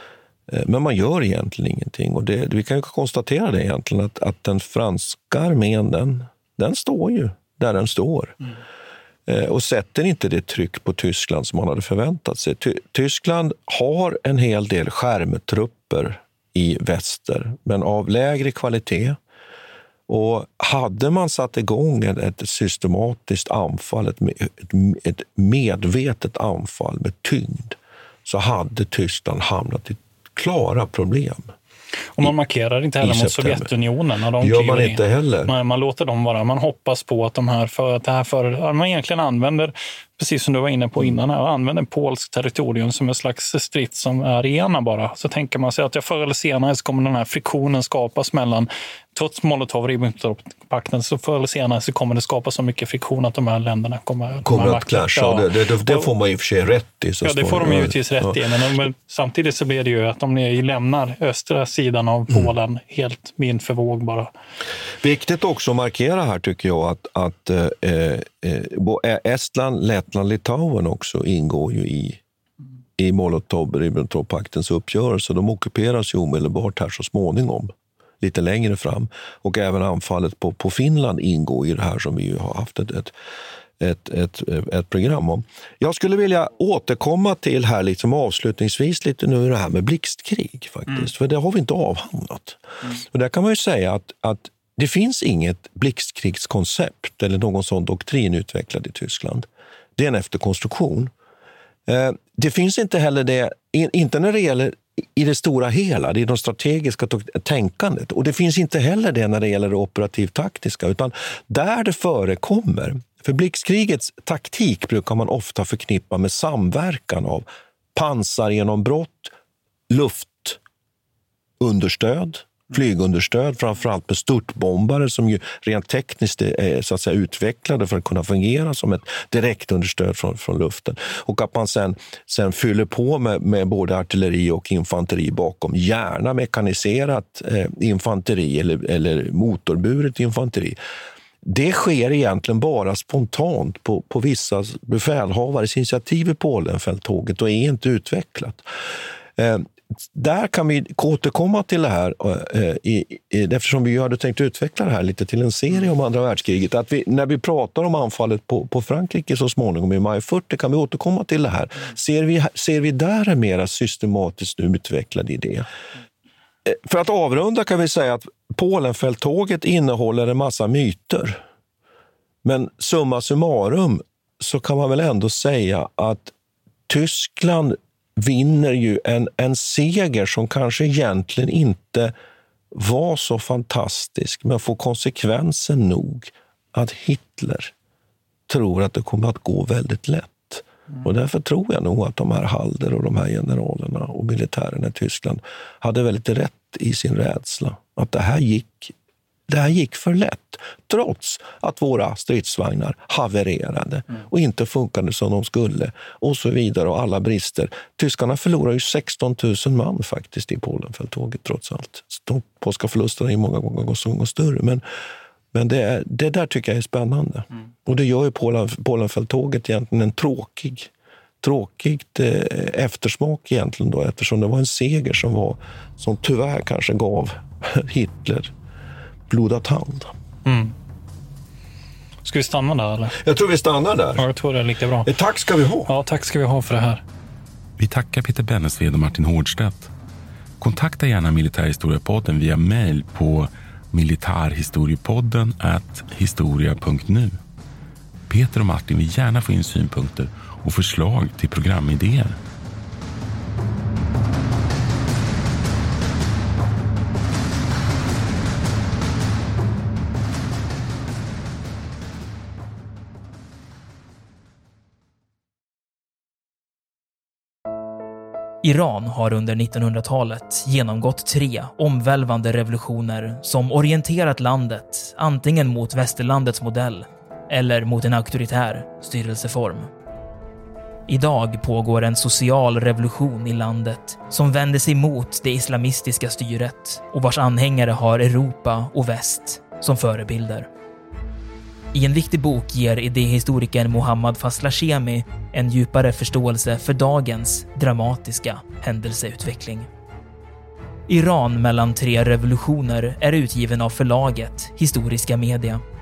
Men man gör egentligen ingenting. Och det, vi kan ju konstatera det egentligen, att, att den franska armén, den, den står ju där den står. Mm. Och sätter inte det tryck på Tyskland som man hade förväntat sig. Ty Tyskland har en hel del skärmtrupper i väster, men av lägre kvalitet. Och hade man satt igång ett, systematiskt anfall, ett, medvetet anfall med tyngd, så hade Tyskland hamnat i klara problem. Och man markerar inte heller mot Sovjetunionen. När de gör man inte heller. Man, man, låter dem vara. Man hoppas på att de här, för, att det här för, man egentligen använder, precis som du var inne på innan, här, använder polskt territorium som en slags strids som är ena bara. Så tänker man sig att ja, förr eller senare så kommer den här friktionen skapas mellan trots Molotov-Ribbentrop-pakten så förr eller senare så kommer det skapas så mycket friktion att de här länderna kommer, kommer att clasha. Ja. Det, det, det, får man i och för sig rätt i. ja, det får de givetvis rätt i. Men, men, samtidigt så blir det ju att om ni lämnar östra sidan av mm. Polen mm. helt vind för våg bara. Viktigt också att markera här tycker jag att, att eh, eh, Estland, Lettland, Litauen också ingår ju i i Molotov-Ribbentrop-paktens uppgörelse. De ockuperas ju omedelbart här så småningom lite längre fram. Och även anfallet på, på Finland ingår i det här som vi har haft ett, ett ett, ett, ett program om. Jag skulle vilja återkomma till här liksom avslutningsvis lite nu det här med blixtkrig. faktiskt, mm. För det har vi inte avhandlat. Mm. Och där kan man ju säga att, att det finns inget blixtkrigskoncept eller någon sån doktrin utvecklad i Tyskland. Det är en efterkonstruktion. Eh, det finns inte heller det, inte när det gäller i det stora hela, det är det strategiska tänkandet. Och det finns inte heller det när det gäller det operativt taktiska, utan där det förekommer. För blixtkrigets taktik brukar man ofta förknippa med samverkan av pansargenombrott, luftunderstöd, flygunderstöd, framförallt med störtbombare som ju rent tekniskt är så att säga, utvecklade för att kunna fungera som ett direktunderstöd från, från luften. Och att man sen, sen fyller på med, med både artilleri och infanteri bakom. Gärna mekaniserat eh, infanteri eller, eller motorburet infanteri. Det sker egentligen bara spontant på, på vissa befälhavares initiativ i Polenfälttåget och är inte utvecklat. Eh, där kan vi återkomma till det här, eh, eh, i, i, eftersom vi hade tänkt utveckla det här lite till en serie om andra världskriget. Att vi, när vi pratar om anfallet på, på Frankrike så småningom i maj 40 kan vi återkomma till det här. Ser vi, ser vi där en mer systematiskt utvecklad idé? Eh, för att avrunda kan vi säga att Polenfälttåget innehåller en massa myter. Men summa summarum så kan man väl ändå säga att Tyskland vinner ju en, en seger som kanske egentligen inte var så fantastisk, men får konsekvensen nog att Hitler tror att det kommer att gå väldigt lätt. Mm. Och därför tror jag nog att de här Halder och de här generalerna och militärerna i Tyskland hade väldigt rätt i sin rädsla. Att det här gick Det här gick för lätt, trots att våra stridsvagnar havererade och inte funkade som de skulle och så vidare och alla brister. Tyskarna förlorar ju 16 000 man faktiskt i Polenfälttåget trots allt. De polska förlusterna är många gånger större. Men, men det, är, det där tycker jag är spännande. Och det gör ju Polen, Polenfälttåget egentligen en tråkig tråkigt eh, eftersmak egentligen då, eftersom det var en seger som, var, som tyvärr kanske gav Hitler blodad hand. Mm. Ska vi stanna där eller? Jag tror vi stannar där. Ja, jag tror det är lika bra. Ett tack ska vi ha. Ja, tack ska vi ha för det här. Vi tackar Peter Bennesved och Martin Hårdstedt. Kontakta gärna Militärhistoriepodden via mejl på militarhistoriepodden historia.nu. Peter och Martin vill gärna få in synpunkter och förslag till programidéer. Iran har under 1900-talet genomgått tre omvälvande revolutioner som orienterat landet antingen mot västerlandets modell eller mot en auktoritär styrelseform. Idag pågår en social revolution i landet som vänder sig mot det islamistiska styret och vars anhängare har Europa och väst som förebilder. I en viktig bok ger idéhistorikern Mohammad Faslashemi en djupare förståelse för dagens dramatiska händelseutveckling. Iran mellan tre revolutioner är utgiven av förlaget Historiska Media.